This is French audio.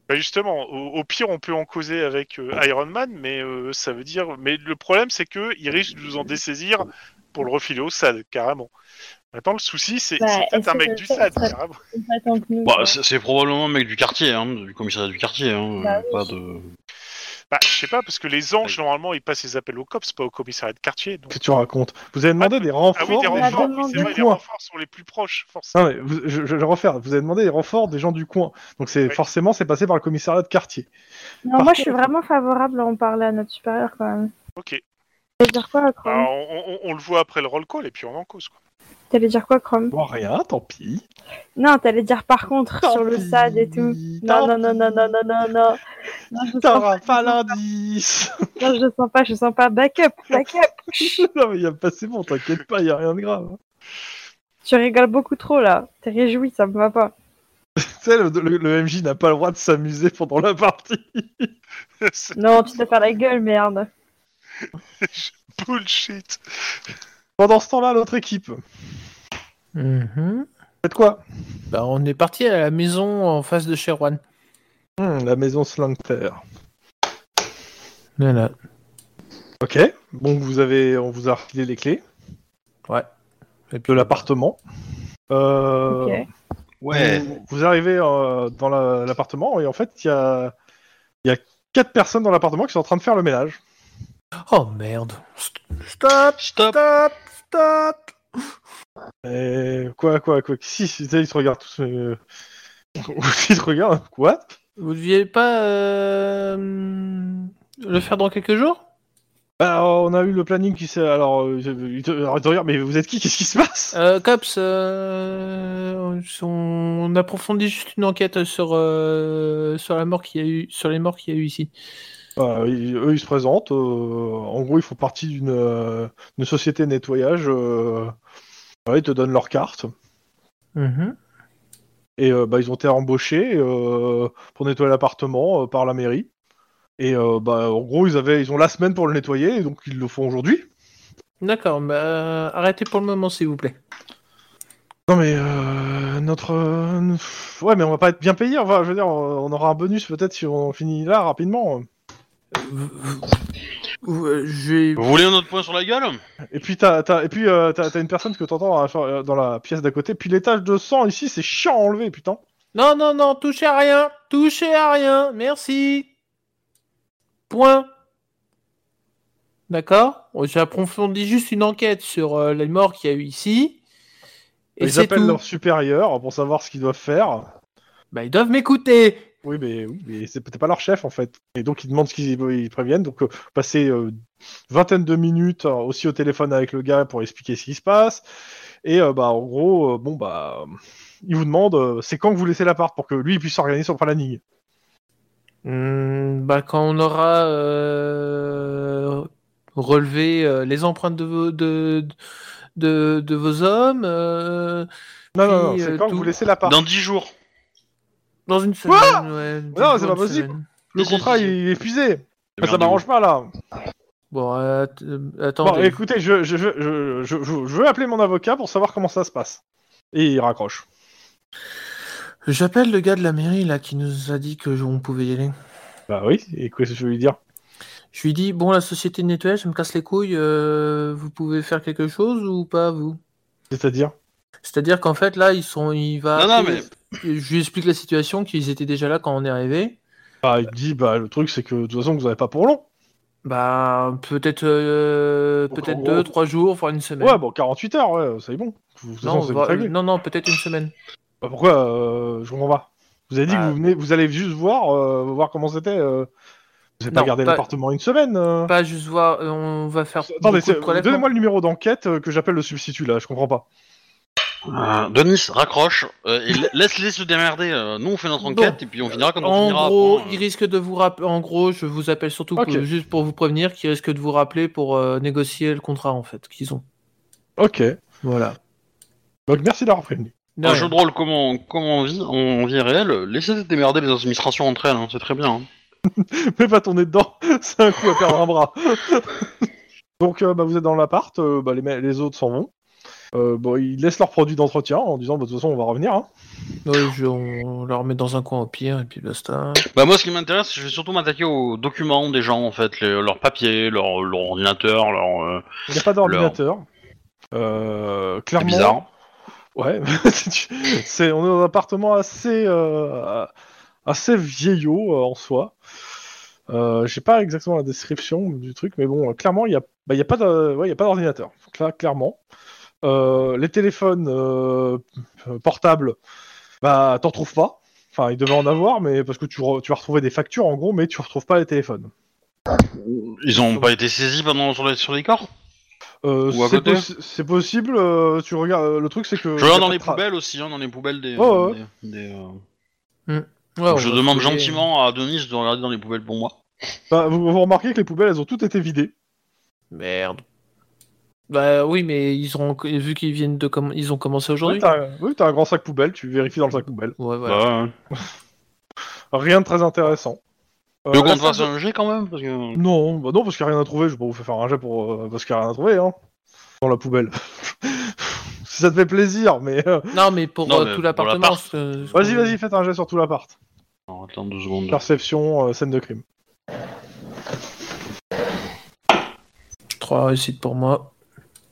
Bah justement, au, au pire, on peut en causer avec euh, Iron Man, mais euh, ça veut dire. Mais le problème, c'est que il risque de nous en dessaisir pour le refiler au SAD, carrément. Maintenant, le souci, c'est Bah, c'est peut-être est-ce un que mec ça- du ça SAD, serait- carrément. On s'attend que nous. Bah, quoi. c'est c'est probablement le mec du quartier, hein, du commissariat du quartier. Hein, Bah euh, pas de... Bah, je sais pas, parce que les anges, normalement, ils passent les appels au COPS, pas au commissariat de quartier. donc- Que tu racontes. Vous avez demandé des renforts. Ah oui, des des renforts, gens oui, c'est du vrai, les coin. renforts sont les plus proches, forcément. Non, mais vous- je, je, je refaire. Vous avez demandé des renforts des gens du coin. Donc c'est Oui. forcément c'est passé par le commissariat de quartier. Non, moi, je suis vraiment favorable à en parler à notre supérieur quand même. Ok. Ça veut dire quoi, Crow Bah, on, on- on le voit après le roll call, et puis on en cause, quoi. T'allais dire quoi, Chrome Bon, rien, tant pis. Non, t'allais dire par contre Tant sur le pis, SAD et tout. Non, tant non, non, non, non, non, non, non. Non, je sens, T'auras pas l'indice non, je sens pas, je sens pas. Backup, backup. Non, mais y a pas, c'est bon, t'inquiète pas, y a rien de grave. hein. Tu rigoles beaucoup trop là. T'es réjoui, ça me va pas. Tu sais, le, le- le MJ n'a pas le droit de s'amuser pendant la partie. C'est Non, tu te faire la gueule, merde. bullshit. Pendant ce temps-là, l'autre équipe. Mhm. Faites quoi Bah, on est parti à la maison en face de Sherwan. Hmm, La maison Slangter. Voilà. Ok. Bon, vous avez, on vous a refilé les clés Et puis de l'appartement. Euh, Ok. Vous, vous arrivez euh, dans la- l'appartement et en fait, il y a, il y a quatre personnes dans l'appartement qui sont en train de faire le ménage. Oh merde. Stop, Stop stop, stop. Et quoi, quoi, quoi Si, si, ils te regardent tous. euh, Ils te regardent. Quoi Vous deviez pas euh, le faire dans quelques jours Bah, on a eu le planning qui s'est. Alors, euh, ils te alors, ils te regardent, mais vous êtes qui Qu'est-ce qui se passe euh, Cops, euh, on, on approfondit juste une enquête sur euh, sur la mort qu'il y a eu, sur les morts qu'il y a eu ici. Bah, ils- Eux, ils se présentent. euh, en gros, ils font partie d'une euh, d'une société de nettoyage. euh, voilà, ils te donnent leur carte. Mm-hmm. Mhm. Et euh, bah, ils ont été embauchés euh, pour nettoyer l'appartement euh, par la mairie. Et euh, bah, en gros, ils, avaient, ils ont la semaine pour le nettoyer, et donc ils le font aujourd'hui. D'accord, bah, euh, arrêtez pour le moment s'il vous plaît. Non mais euh, notre euh, pff, ouais mais on va pas être bien payé enfin je veux dire on on aura un bonus peut-être si on finit là rapidement Euh, J'ai Vous voulez un autre point sur la gueule et puis t'as t'as- et puis euh, t'as t'as une personne que t'entends dans la fa- euh, dans la pièce d'à côté puis l'étage de sang ici c'est chiant à enlever putain Non, non, non, touchez à rien, touchez à rien, merci. Point. D'accord J'approfondis juste une enquête sur euh, les morts qu'il y a eu ici. Et ils c'est appellent tout. leur supérieur pour savoir ce qu'ils doivent faire Bah, ils doivent m'écouter. Oui, mais, oui, mais c'est peut-être pas leur chef en fait. Et donc ils demandent ce qu'ils ils préviennent. Donc euh, passer euh, vingtaine de minutes euh, aussi au téléphone avec le gars pour expliquer ce qui se passe. Et euh, bah en gros, euh, bon bah euh, il vous demande euh, c'est quand que vous laissez l'appart pour que lui il puisse organiser son planning. Hmm, bah, quand on aura euh, relevé euh, les empreintes de vos, de, de, de vos hommes euh, Non, non, non, Puis, c'est euh, quand que tout. vous laissez l'appart. Dans 10 jours. dans une semaine. ouais, Non, c'est pas dans une possible. semaine. Le Si, contrat si, si. il est épuisé. Ah, ça Merde, m'arrange pas là. Bon, euh, att- euh, Bon, attendez. écoutez, je, je, je, je, je- je veux appeler mon avocat pour savoir comment ça se passe. Et il raccroche. J'appelle le gars de la mairie là qui nous a dit que je- on pouvait y aller. Bah oui, et qu'est-ce que je veux lui dire Je lui dis, bon, la société de nettoyage, je me casse les couilles, euh, vous pouvez faire quelque chose ou pas, vous C'est-à-dire C'est-à-dire qu'en fait, là, ils sont, il va... Non, non, mais- Je lui explique la situation, qu'ils étaient déjà là quand on est arrivé. Bah, il dit, bah, le truc, c'est que de toute façon, vous n'avez pas pour long. Bah, peut-être euh, Donc, en peut-être gros- deux, trois jours, voire une semaine. Ouais, bon, 48 heures, ouais, c'est bon. De toute non, façon, c'est voire- vous réglé. non, non, peut-être une semaine. Bah, pourquoi euh, Je comprends pas. Vous avez dit Bah, que vous, venez, vous allez juste voir, euh, voir comment c'était. euh. Vous n'avez pas Non, gardé pas- l'appartement une semaine. euh. Pas juste voir, euh, on va faire... Attendez, beaucoup de c'est- prélèvements. donnez-moi le numéro d'enquête euh, que j'appelle le substitut là, je comprends pas. Euh, Denis, raccroche euh, et la- laisse-les se démerder. euh, nous, on fait notre Bon. enquête et puis on finira quand on En finira. gros, point, euh. il risque de vous rappeler. En gros, je vous appelle surtout pour- Ok. juste pour vous prévenir qu'il risque de vous rappeler pour euh, négocier le contrat en fait qu'ils ont. Ok, Voilà. donc merci d'avoir prévenu. De Un rien. jeu de rôle, comment, comment on vit en vie réelle Laissez se démerder les administrations entre elles, hein, c'est très bien. hein. Mais pas tourner dedans, c'est un coup à perdre un bras. donc, euh, bah, vous êtes dans l'appart, euh, bah, les, ma- les autres s'en vont. Euh, bon, ils laissent leurs produits d'entretien en disant, bah, de toute façon, on va revenir. hein. Ouais, je- on leur met dans un coin au pire et puis basta. Bah moi, ce qui m'intéresse, c'est que je vais surtout m'attaquer aux documents des gens, en fait, les- leurs papiers, leur, leur ordinateur, leur... euh, Il n'y a pas d'ordinateur. Euh, c'est clairement. bizarre. Ouais. c'est, on est dans un appartement assez, euh, assez vieillot euh, en soi. Euh, j'ai pas exactement la description du truc, mais bon, euh, clairement, il n'y a, bah, il y a pas de- ouais, il y a pas d'ordinateur. Cla- clairement. Euh, les téléphones euh, euh, portables, bah, t'en trouves pas. Enfin, il devait en avoir, mais parce que tu, re- tu vas retrouver des factures en gros, mais tu retrouves pas les téléphones. Ils ont pas été saisis pendant sur les, sur les corps Euh, Ou à c'est, côté. possi- c'est possible, euh, tu regardes. euh, le truc, c'est que. Je regarde dans les Tra- poubelles aussi, hein, dans les poubelles des. Oh, euh, des- des, euh, Ouais, Ah, on je va demande trouver- gentiment à Denis de regarder dans les poubelles pour moi. Bah, vous, vous remarquez que les poubelles, elles ont toutes été vidées. Merde. Bah oui, mais ils ont vu qu'ils viennent de comm- ils ont commencé Oui, aujourd'hui. t'as, un- oui, t'as un grand sac poubelle, tu vérifies dans le sac poubelle. Ouais, voilà. Bah, ouais. Rien de très intéressant. Euh, Tu veux la qu'on te fasse salle de- un jet quand même parce que... euh, Non, bah non, parce qu'il n'y a rien à trouver, je vais pas vous faire faire un jet pour, euh, parce qu'il n'y a rien à trouver, hein. Dans la poubelle. si ça te fait plaisir, mais. euh, Non, mais pour Non, euh, mais tout pour l'appartement. l'appart. ce que- ce Vas-y, qu'on- vas-y, faites un jet sur tout l'appart. Alors, attends deux secondes. Perception, euh, scène de crime. Trois réussites pour moi.